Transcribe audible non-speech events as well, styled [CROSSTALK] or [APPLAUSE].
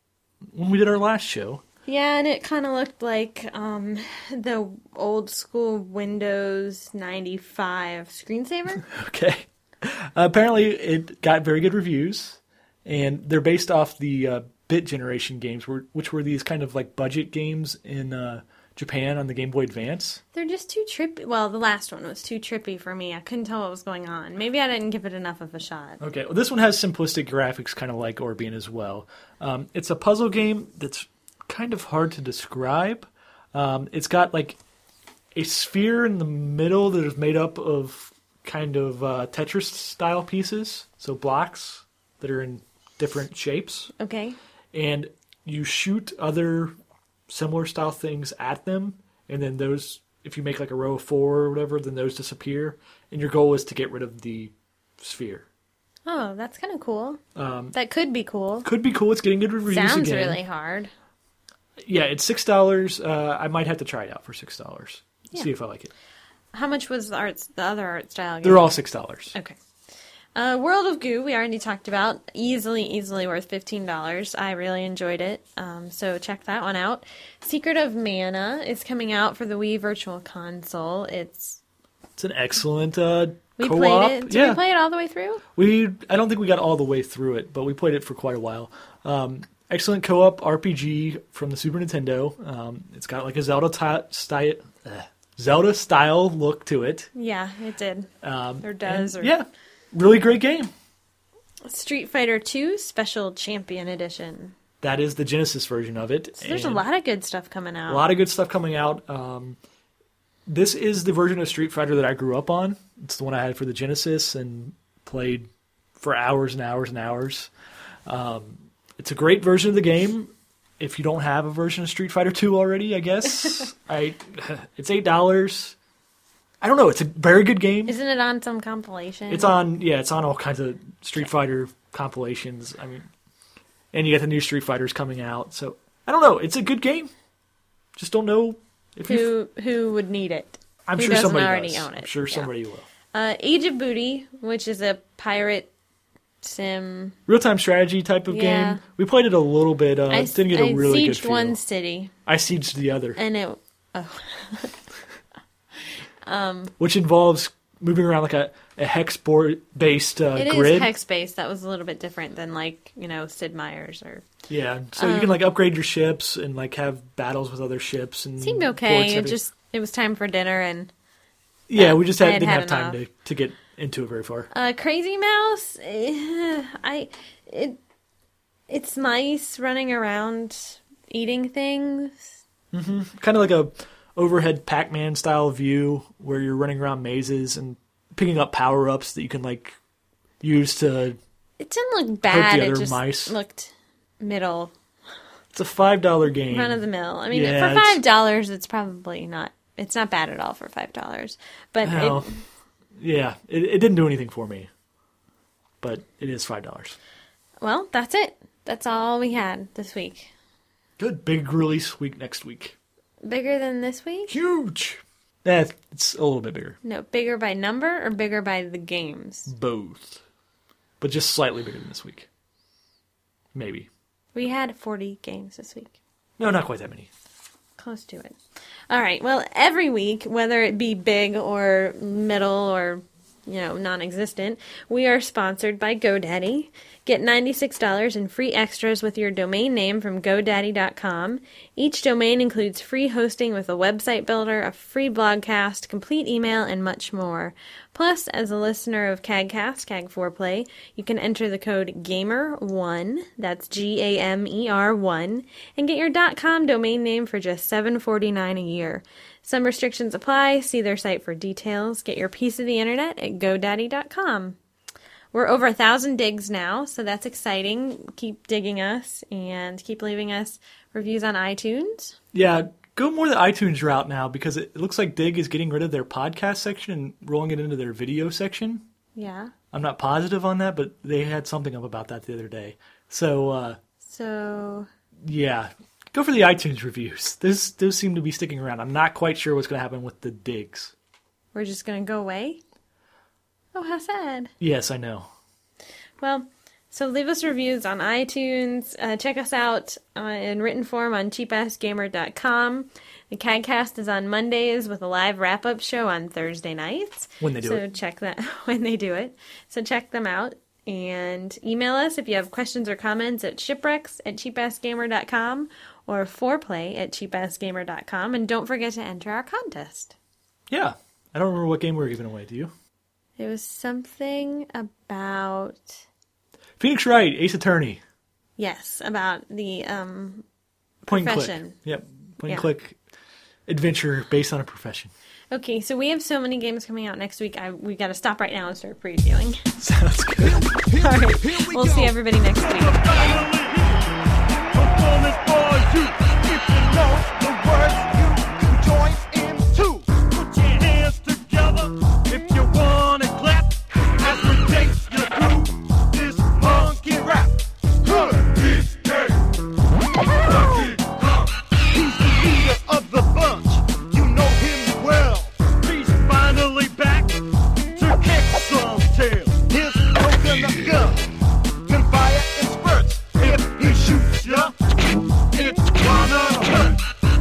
when we did our last show. [LAUGHS] Yeah, and it kind of looked like um, the old school Windows 95 screensaver. Okay. Uh, apparently, it got very good reviews, and they're based off the uh, Bit Generation games, were- which were these kind of like budget games in uh, Japan on the Game Boy Advance. They're just too trippy. Well, the last one was too trippy for me. I couldn't tell what was going on. Maybe I didn't give it enough of a shot. Okay, well, this one has simplistic graphics, kind of like Orbian as well. Um, it's a puzzle game that's kind of hard to describe. Um, it's got like a sphere in the middle that is made up of kind of uh, Tetris style pieces, so blocks that are in different shapes, Okay. and you shoot other similar style things at them, and then those, if you make like a row of four or whatever, then those disappear, and your goal is to get rid of the sphere. Oh, that's kind of cool. Um, that could be cool. could be cool. It's getting good reviews Sounds again. really hard. Yeah, it's six dollars. Uh, I might have to try it out for six dollars. See if I like it. How much was the arts? The other art style? Game? They're all six dollars. okay. Uh, World of Goo, we already talked about. Easily, easily worth fifteen dollars. I really enjoyed it. Um, so check that one out. Secret of Mana is coming out for the Wii Virtual Console. It's It's an excellent uh, we co-op. played it. Did yeah, we play it all the way through? We- I don't think we got all the way through it, but we played it for quite a while. Um, excellent co-op RPG from the Super Nintendo. Um, it's got like a Zelda ti- sty- uh, Zelda style look to it. Yeah, it did. Um, or does. And, or Yeah, really great game. Street Fighter 2 Special Champion Edition. That is the Genesis version of it. So there's and a lot of good stuff coming out. a lot of good stuff coming out. Um, this is the version of Street Fighter that I grew up on. It's the one I had for the Genesis and played for hours and hours and hours. Um, it's a great version of the game. If you don't have a version of Street Fighter Two already, I guess I [LAUGHS] it's eight dollars. I don't know. It's a very good game. Isn't it on some compilation? It's on, yeah, it's on all kinds of Street Fighter compilations. I mean, and you got the new Street Fighters coming out. So I don't know. It's a good game. Just don't know if you. Who who would need it? I'm who sure doesn't somebody already does. own I'm it? sure Yeah. somebody will. Uh, Age of Booty, which is a pirate sim. Real time strategy type of Yeah. game. We played it a little bit. Uh, I didn't get a I really good sieged feel. one city, I sieged the other, and it. Oh, which involves moving around like a, a hex board based uh, it is grid. hex based. That was a little bit different than like you know Sid Meier's or yeah, so um, you can like upgrade your ships and like have battles with other ships. And seemed Mm, board okay. It setting. just it was time for dinner and yeah, we just I had, had didn't had have time enough. to, to get into it very far. uh, Crazy Mouse. eh, I it it's nice running around eating things. kind of like a overhead Pac-Man style view where you're running around mazes and picking up power-ups that you can like use to It didn't look bad. It other just mice. looked middle it's a five dollar game run of the mill. I mean, Mm. Yeah, for it's- five dollars, it's probably not. It's not bad at all for five dollars. But Well, it, yeah it, it didn't do anything for me but it is five dollars well, that's it. That's all we had this week. good big release week next week Bigger than this week? huge that it's a little bit bigger No, bigger by number or bigger by the games. both but just slightly bigger than this week maybe We had forty games this week. no not quite that many Close to it. All right. Well, every week, whether it be big or middle or you know non-existent, we are sponsored by GoDaddy. Get ninety-six dollars in free extras with your domain name from GoDaddy.com. Each domain includes free hosting with a website builder, a free blogcast, complete email, and much more. Plus, as a listener of CAGcast, CAG4Play, you can enter the code GAMER1, that's G A M E R 1, and get your .com domain name for just $7.49 a year. Some restrictions apply. See their site for details. Get your piece of the internet at GoDaddy.com. We're over a thousand digs now, so that's exciting. Keep digging us and keep leaving us reviews on iTunes. Yeah, go more the iTunes route now because it it looks like Dig is getting rid of their podcast section and rolling it into their video section. Yeah. I'm not positive on that, but they had something up about that the other day. So uh, So yeah, go for the iTunes reviews. Those those seem to be sticking around. I'm not quite sure what's going to happen with the digs. we're just gonna go away. Oh, how sad. Yes, I know. Well, so leave us reviews on iTunes. Uh, check us out uh, in written form on cheapassgamer.com. The CADcast is on Mondays with a live wrap up show on Thursday nights. When they do so it. check that [LAUGHS] when they do it. So check them out and email us if you have questions or comments at shipwrecks at cheapassgamer.com or foreplay at cheapassgamer.com. And don't forget to enter our contest. Yeah, I don't remember what game we were giving away. Do you? It was something about. Phoenix Wright, Ace Attorney, Yes, about the um point and click. Profession. Yep, point Yeah. and click adventure based on a profession. Okay, so we have so many games coming out next week. I, we got to stop right now and start previewing. [LAUGHS] Sounds good. All right, we'll see everybody next week. Performance for you. If you know the words, you